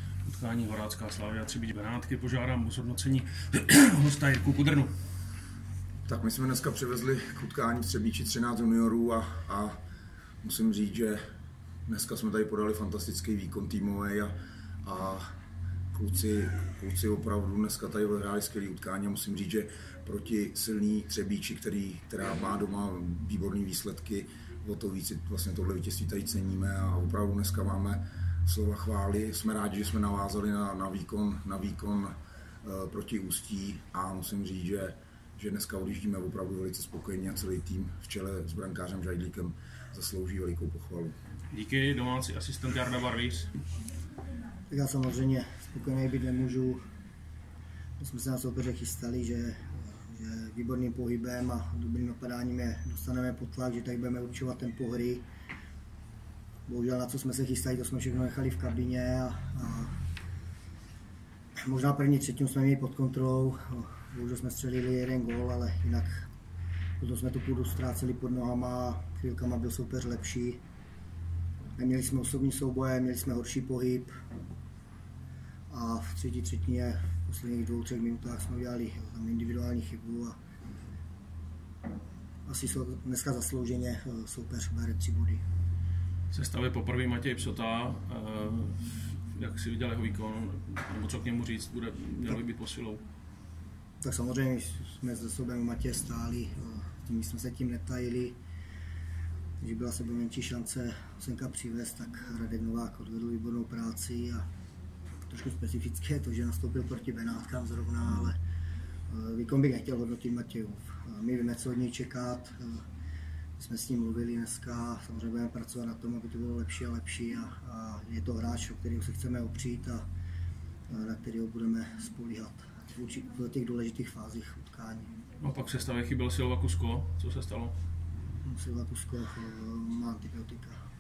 utkání Horácká Slavia Třebíč Benátky. Požádám o zhodnocení hosta Jirku Kudrnu. Tak my jsme dneska přivezli k utkání Třebíči 13 juniorů a, a musím říct, že dneska jsme tady podali fantastický výkon týmový a, a kluci, kluci opravdu dneska tady hráli skvělý utkání a musím říct, že proti silný Třebíči, který, která má doma výborné výsledky, o to víc vlastně tohle vítězství tady ceníme a opravdu dneska máme slova chvály. Jsme rádi, že jsme navázali na, na výkon, na výkon uh, proti Ústí a musím říct, že, že dneska odjíždíme opravdu velice spokojeně a celý tým v čele s brankářem Žajdlíkem zaslouží velikou pochvalu. Díky domácí asistent Jarda Barvíř. Tak já samozřejmě spokojený být nemůžu. My jsme se na soupeře chystali, že, že výborným pohybem a dobrým napadáním je dostaneme pod tlak, že tady budeme určovat tempo hry. Bohužel na co jsme se chystali, to jsme všechno nechali v kabině a, a možná první třetinu jsme měli pod kontrolou. Bohužel jsme střelili jeden gól, ale jinak potom jsme tu půdu ztráceli pod nohama, chvílkama byl soupeř lepší. Neměli jsme osobní souboje, měli jsme horší pohyb a v třetí třetině v posledních dvou, třech minutách jsme udělali tam individuální chybu a asi jsou dneska zaslouženě eh, soupeř bere tři body. Sestavě poprvé Matěj Psota, eh, jak si viděl jeho výkon, nebo co k němu říct, bude, mělo by být posilou. Tak samozřejmě jsme se sobem Matěje stáli, eh, tím jsme se tím netajili. Když byla sebe menší šance Senka přivést, tak Radek Novák odvedl výbornou práci a trošku specifické to, že nastoupil proti Benátkám zrovna, ale eh, výkon bych nechtěl hodnotit Matějův. My víme, co od něj čekat, my jsme s ním mluvili dneska, samozřejmě budeme pracovat na tom, aby to bylo lepší a lepší a, a je to hráč, o kterého se chceme opřít a, a na kterého budeme spolíhat v těch důležitých fázích utkání. No pak v sestavě chyběl Silva Kusko, co se stalo? Silva Kusko má antibiotika.